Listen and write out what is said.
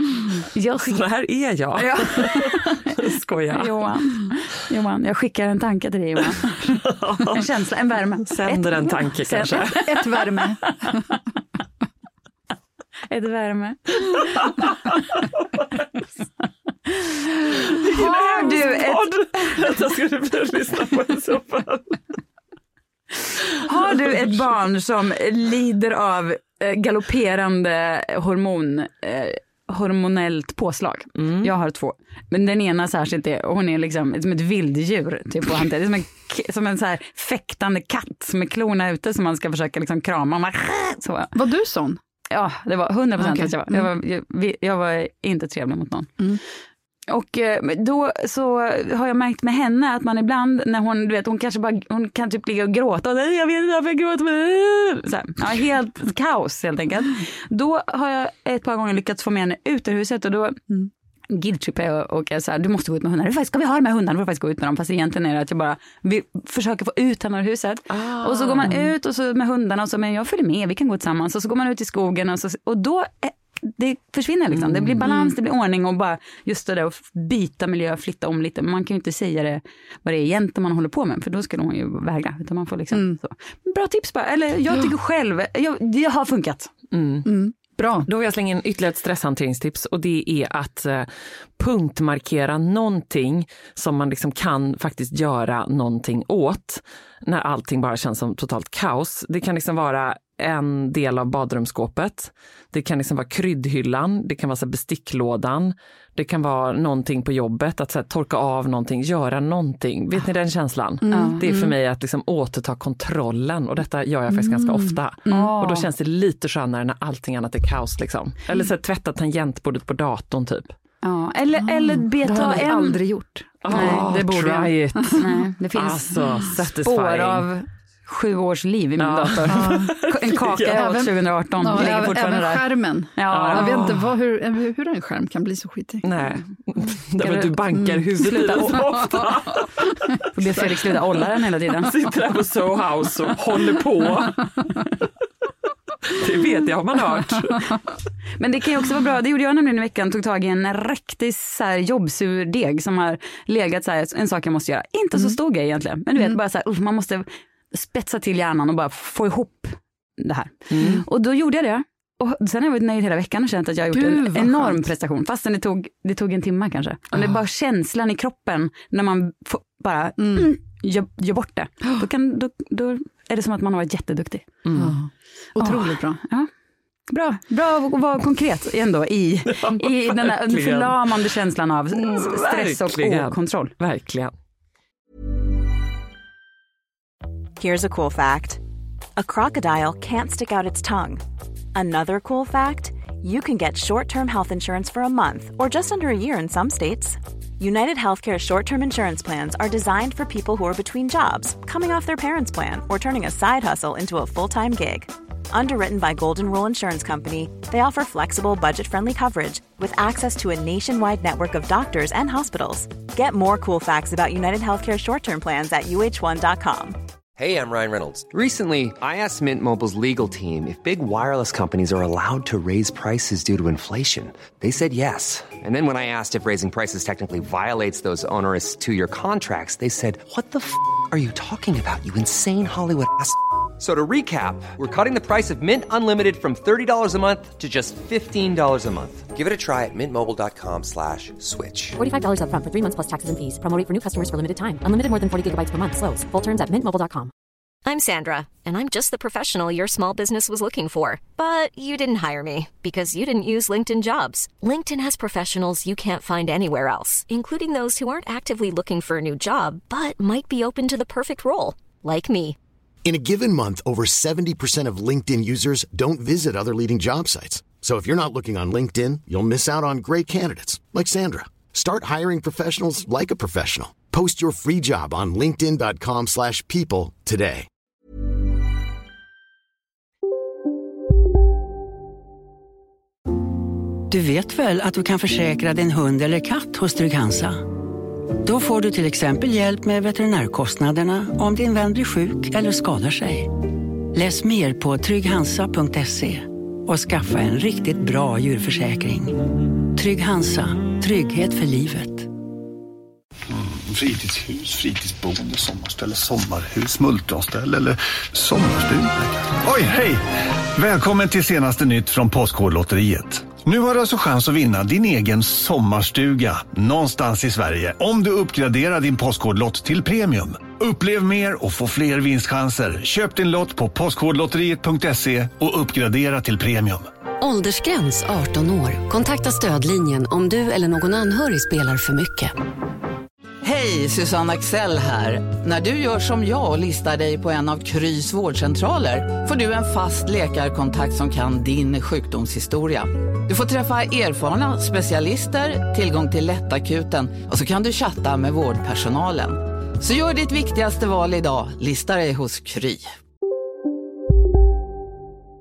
jag Så skickar, här är jag. ja, Skoja. Johan, Johan, jag skickar en tanke till dig Johan. En känsla, en värme. Sänder en tanke kanske. Ett värme. Ett värme. Har du ett, ska du börja lyssna på i så fall. Du ett barn som lider av eh, galopperande hormon, eh, hormonellt påslag? Jag har två. Men den ena särskilt är, hon är liksom som ett vilddjur. Typ, och det är som en, som en så här fäktande katt med klorna ute som man ska försöka liksom krama. Man, så. Var du sån? Ja, det var 100 procent att jag var. Jag var, jag, vi- jag var inte trevlig mot någon. Mm. Och eh, då så har jag märkt med henne att man ibland när hon, du vet, hon kanske bara, hon kan typ ligga och gråta och säga, jag vet inte varför jag gråter. men-" Så här, ja, helt kaos helt enkelt. Då har jag ett par gånger lyckats få med henne ut ur huset och då Mm. guilt-trippar jag och är så här, du måste gå ut med hundarna. Ska vi ha de här hundarna? Du får faktiskt gå ut med dem. Fast egentligen är det att jag bara vill, försöker få ut henne ur huset. Och så går man ut och så med hundarna och så, men jag följer med, vi kan gå tillsammans. Och så går man ut i skogen och, så, och då, är, det försvinner liksom. Det blir balans, det blir ordning och bara just det där att byta miljö, flytta om lite. Men man kan ju inte säga det, vad det är egentligen man håller på med, för då skulle hon ju vägra. Utan man får liksom, så. Bra tips bara, eller jag tycker själv, jag, det har funkat. Mm. Bra. Då vill jag slänga in ytterligare ett stresshanteringstips och det är att eh, punktmarkera någonting som man liksom kan faktiskt göra någonting åt när allting bara känns som totalt kaos. Det kan liksom vara en del av badrumsskåpet. Det kan liksom vara kryddhyllan, det kan vara så besticklådan, det kan vara någonting på jobbet, att så här, torka av någonting, göra någonting. Vet ni den känslan? Det är för mig att liksom återta kontrollen och detta gör jag faktiskt ganska ofta. Och då känns det lite skönare när allting annat är kaos. Liksom. Eller så här, tvätta tangentbordet på datorn typ. Ja, eller, eller Det beta har jag aldrig gjort. Nej, det borde jag. it. Nej, det finns Alltså, spår av sju års liv i min Ja. dator. En kaka jag åt Även- 2018 Ja, ligger fortfarande även där. skärmen. Ja. Jag vet inte vad, hur, hur, en skärm kan bli så skitig. Nej, därför att du bankar huvudet i Sluta. så ofta. Får be Fredrik sluta olla den hela tiden. Sitter där på Soho House och håller på. Det vet jag har man hört. Men det kan ju också vara bra, det gjorde jag nämligen i veckan, tog tag i en riktig så här jobbsurdeg som har legat så här, en sak jag måste göra. Inte så stor grej egentligen, men du vet bara så här, man måste spetsa till hjärnan och bara få ihop det här. Och då gjorde jag det. Och sen har jag varit nöjd hela veckan och känt att jag har gjort Gud, en enorm skönt. prestation. Fastän det tog, det tog en timme kanske. Men det är bara känslan i kroppen när man får, bara mm. gör, gör bort det. Då, kan, då, då är det som att man har varit jätteduktig. Otroligt bra. Ja. Bra, bra att vara konkret ändå i, i den där förlamande känslan av stress och okontroll. Verkligen. Here's a cool fact a crocodile can't stick out its tongue. Another cool fact you can get short term health insurance for a month or just under a year in some states. United Healthcare short term insurance plans are designed for people who are between jobs, coming off their parents' plan, or turning a side hustle into a full time gig. Underwritten by Golden Rule Insurance Company, they offer flexible, budget friendly coverage with access to a nationwide network of doctors and hospitals. Get more cool facts about United Healthcare short term plans at uh1.com. Hey, I'm Ryan Reynolds. Recently, I asked Mint Mobile's legal team if big wireless companies are allowed to raise prices due to inflation. They said yes. And then when I asked if raising prices technically violates those onerous two year contracts, they said, What the f are you talking about, you insane Hollywood ass? F- So to recap, we're cutting the price of Mint Unlimited from $30 a month to just $15 a month. Give it a try at mintmobile.com slash switch. $45 upfront for three months plus taxes and fees. Promo rate for new customers for limited time. Unlimited more than 40 gigabytes per month. Slows. Full terms at mintmobile.com. I'm Sandra, and I'm just the professional your small business was looking for. But you didn't hire me because you didn't use LinkedIn jobs. LinkedIn has professionals you can't find anywhere else, including those who aren't actively looking for a new job but might be open to the perfect role, like me. In a given month, over 70% of LinkedIn users don't visit other leading job sites. So if you're not looking on LinkedIn, you'll miss out on great candidates like Sandra. Start hiring professionals like a professional. Post your free job on linkedin.com/people today. Du vet väl att du kan försäkra din hund eller katt hos Trygg-Hansa? Då får du till exempel hjälp med veterinärkostnaderna om din vän blir sjuk eller skadar sig. Läs mer på trygghansa.se och skaffa en riktigt bra djurförsäkring. Trygg Hansa, trygghet för livet. Mm, fritidshus, fritidsboende, sommarställe, sommarhus, multronställe eller sommarstuga. Oj, hej! Välkommen till senaste nytt från Postkodlotteriet. Nu har du alltså chans att vinna din egen sommarstuga någonstans i Sverige om du uppgraderar din Postkodlott till premium. Upplev mer och få fler vinstchanser. Köp din lott på postkodlotteriet.se och uppgradera till premium. Åldersgräns 18 år. Kontakta stödlinjen om du eller någon anhörig spelar för mycket. Hej, Susanne Axel här. När du gör som jag och listar dig på en av Krys vårdcentraler får du en fast läkarkontakt som kan din sjukdomshistoria. Du får träffa erfarna specialister, tillgång till lättakuten och så kan du chatta med vårdpersonalen. Så gör ditt viktigaste val idag, lista dig hos Kry.